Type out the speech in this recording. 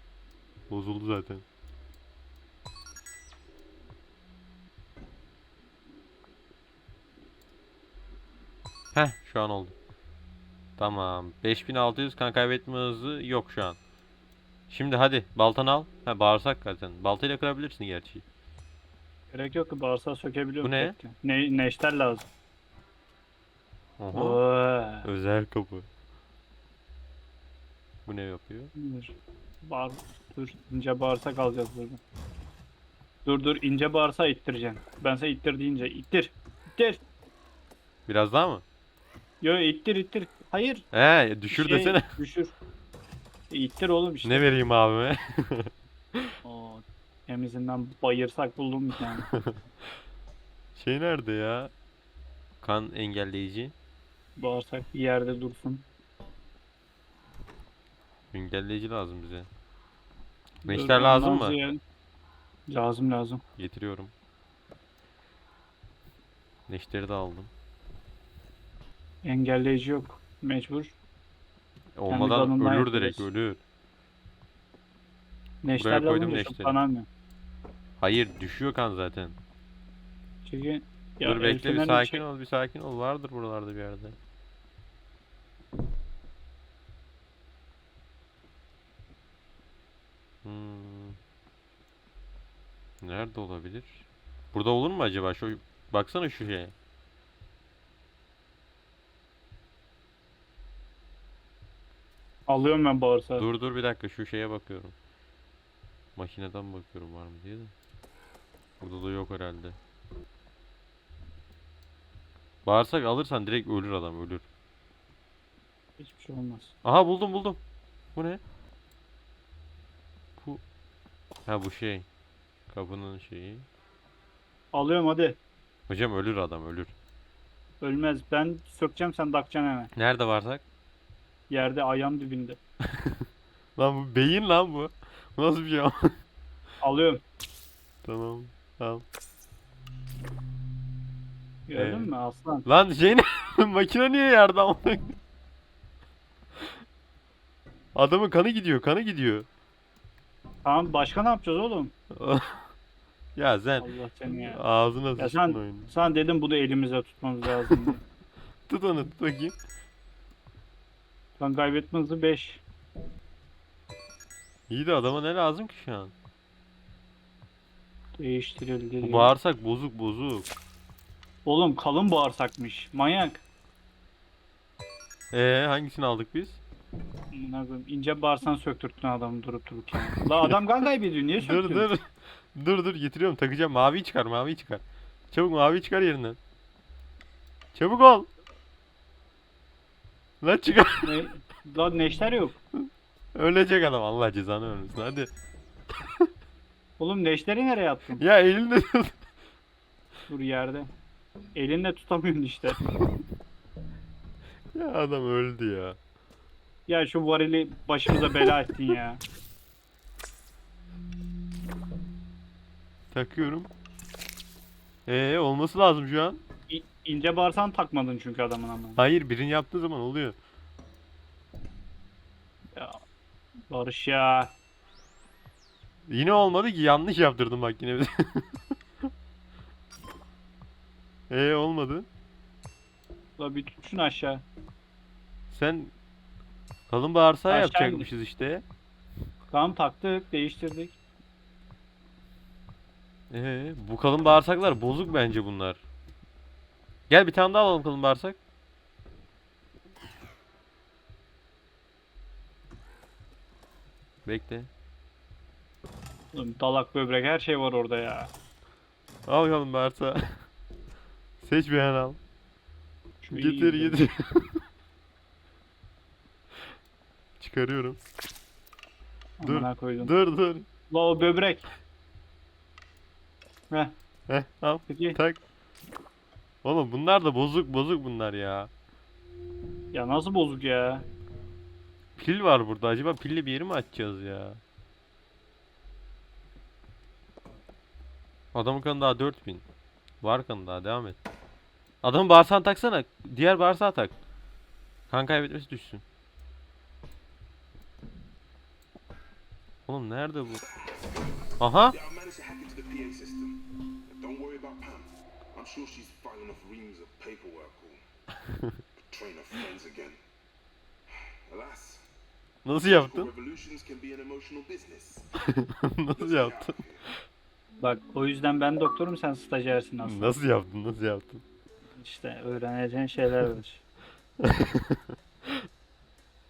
Bozuldu zaten. Heh şu an oldu. Tamam. 5600 kan kaybetme hızı yok şu an. Şimdi hadi baltanı al. Ha bağırsak zaten. Baltayla kırabilirsin gerçi. Gerek yok ki bağırsağı sökebiliyorum. Bu ne? Ne, neşter lazım. Oha. Oo. Özel kapı. Bu ne yapıyor? Dur. Bağır, dur. ince bağırsak alacağız burada. Dur dur ince bağırsağı ittireceksin. Ben sana ittir deyince ittir. İttir. Biraz daha mı? Yo ittir ittir. Hayır. He düşür Şey, desene. Düşür. E, ittir oğlum işte. Ne vereyim abime? Oo, temizinden bayırsak buldum bir tane. Şey nerede ya? Kan engelleyici. Bağırsak bir yerde dursun. Engelleyici lazım bize. Ben lazım mı? Lazım lazım. Getiriyorum. Neşteri de aldım. Engelleyici yok. Mecbur. Olmadan kanından ölür direkt yapıyoruz. ölür. Neşterle koydum vurunca neşteri. çok kanamıyor. Hayır düşüyor kan zaten. Çünkü ya Dur bekle bir sakin şey- ol bir sakin ol. Vardır buralarda bir yerde. Hmm. Nerede olabilir? Burada olur mu acaba? Şu baksana şu şeye. Alıyorum ben bağırsağı. Dur dur bir dakika şu şeye bakıyorum. Makineden bakıyorum var mı diye de. Burada da yok herhalde. Bağırsak alırsan direkt ölür adam ölür. Hiçbir şey olmaz. Aha buldum buldum. Bu ne? Bu Ha bu şey. Kapının şeyi. Alıyorum hadi. Hocam ölür adam ölür. Ölmez. Ben sökeceğim sen takacaksın hemen. Nerede varsak? Yerde ayağım dibinde. Lan bu beyin lan bu. Bu nasıl bir şey? Alıyorum. tamam. Tamam. Gördün Ee, mü aslan? Lan şey ne? Makine niye yerde ama? Adamın kanı gidiyor, kanı gidiyor. Tamam başka ne yapacağız oğlum? ya sen Allah seni ya. ağzına Ya sıçtın sen, oyunu. sen dedim bunu elimize tutmamız lazım. Tut onu tut bakayım. Lan kaybetme hızı 5. İyi de adama ne lazım ki şu an? Değiştirildi. Bu diyor. bağırsak bozuk bozuk. Oğlum kalın bağırsakmış. Manyak. Ee hangisini aldık biz? Ne ince bağırsan söktürttün adamı durup dururken. La adam kan kaybediyor. Niye Dur söktürüyorsun? dur. Dur dur getiriyorum takacağım. Maviyi çıkar maviyi çıkar. Çabuk maviyi çıkar yerinden. Çabuk ol. Lan çıkar. Ne? Lan neşter yok. Ölecek adam Allah cezanı vermesin hadi. Oğlum neşteri nereye attın? Ya elinde tut. Dur yerde. Elinle tutamıyorsun işte. Ya adam öldü ya. Ya şu varili başımıza bela ettin ya. Takıyorum. Ee olması lazım şu an. İnce bağırsan takmadın çünkü adamın ama. Hayır birini yaptığı zaman oluyor. Ya. Barış ya. Yine olmadı ki yanlış yaptırdım bak yine. Ee olmadı. La bir tut şunu aşağı. Sen kalın bağırsağı Aşağı yapacakmışız işte. Tamam taktık değiştirdik. Ee, bu kalın bağırsaklar bozuk bence bunlar. Gel bir tane daha alalım kalın bağırsak. Bekle. Oğlum dalak böbrek her şey var orada ya. Al kalın bağırsağı. Seç bir an al. Şu Getir getir. Çıkarıyorum. dur, Amına koydum. Dur dur. La o böbrek. Heh Heh al peki. tak. Oğlum bunlar da bozuk bozuk bunlar ya. Ya nasıl bozuk ya? Pil var burada. Acaba pilli bir yeri mi açacağız ya? Adamın kanı daha 4000. Var kanı daha devam et. Adamın bağırsağını taksana. Diğer bağırsağı tak. Kan kaybetmesi düşsün. Oğlum nerede bu? Aha! I'm sure she's filing off reams of paperwork or betraying her friends again. Alas, Nasıl yaptın? revolutions can be an emotional business. Nasıl yaptın? Bak o yüzden ben doktorum sen stajyersin aslında. Nasıl yaptın? Nasıl yaptın? İşte öğreneceğin şeyler var.